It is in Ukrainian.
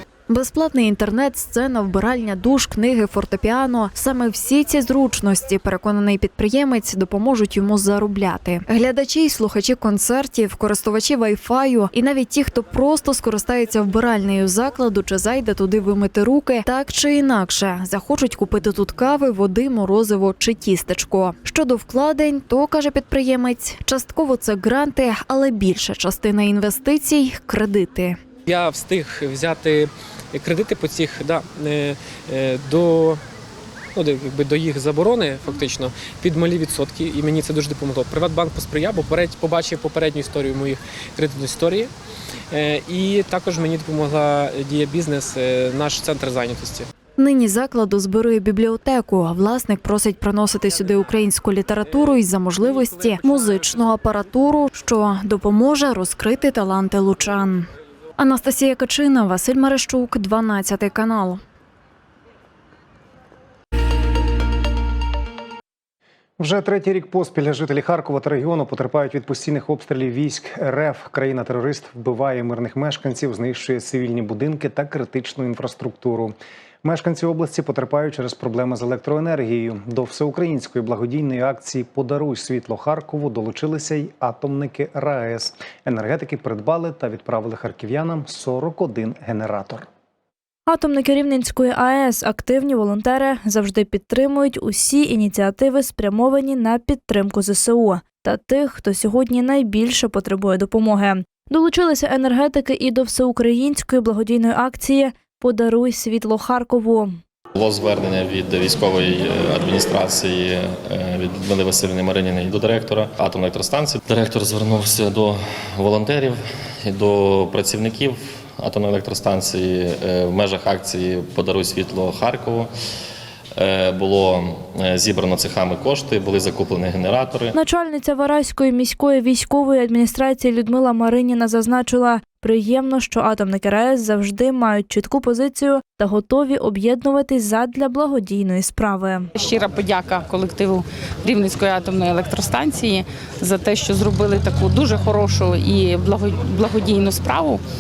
Безплатний інтернет, сцена, вбиральня, душ, книги, фортепіано. Саме всі ці зручності, переконаний підприємець, допоможуть йому заробляти. Глядачі й слухачі концертів, користувачі Wi-Fi і навіть ті, хто просто скористається вбиральнею закладу чи зайде туди вимити руки, так чи інакше захочуть купити тут кави, води, морозиво чи тістечко. Щодо вкладень, то каже підприємець, частково це гранти, але більша частина інвестицій кредити. Я встиг взяти кредити по цих да, е, е, до, ну, якби, до їх заборони, фактично, під малі відсотки, і мені це дуже допомогло. Приватбанк посприяв, бо побачив попередню історію моїх кредитної історії. Е, І також мені допомогла Дія Бізнес, наш центр зайнятості. Нині закладу збирує бібліотеку. Власник просить приносити сюди українську літературу і за можливості музичну апаратуру, що допоможе розкрити таланти лучан. Анастасія Качина, Василь Мерещук, 12 канал. Вже третій рік поспіль жителі Харкова та регіону потерпають від постійних обстрілів військ РФ. Країна-терорист вбиває мирних мешканців, знищує цивільні будинки та критичну інфраструктуру. Мешканці області потерпають через проблеми з електроенергією. До всеукраїнської благодійної акції Подаруй світло Харкову долучилися й атомники РаЕС. Енергетики придбали та відправили харків'янам 41 генератор. Атомники Рівненської АЕС, активні волонтери, завжди підтримують усі ініціативи, спрямовані на підтримку ЗСУ та тих, хто сьогодні найбільше потребує допомоги. Долучилися енергетики і до всеукраїнської благодійної акції Подаруй світло Харкову. Було звернення від військової адміністрації е, від Людмили Васильівни Мариніної до директора атомної електростанції. Директор звернувся до волонтерів і до працівників атомної електростанції е, в межах акції Подаруй світло Харкову. е, було зібрано цехами кошти, були закуплені генератори. Начальниця Вараської міської військової адміністрації Людмила Мариніна зазначила, приємно, що атомники РАЕС завжди мають чітку позицію та готові об'єднуватись задля благодійної справи. Щира подяка колективу Рівненської атомної електростанції за те, що зробили таку дуже хорошу і благо- благодійну справу.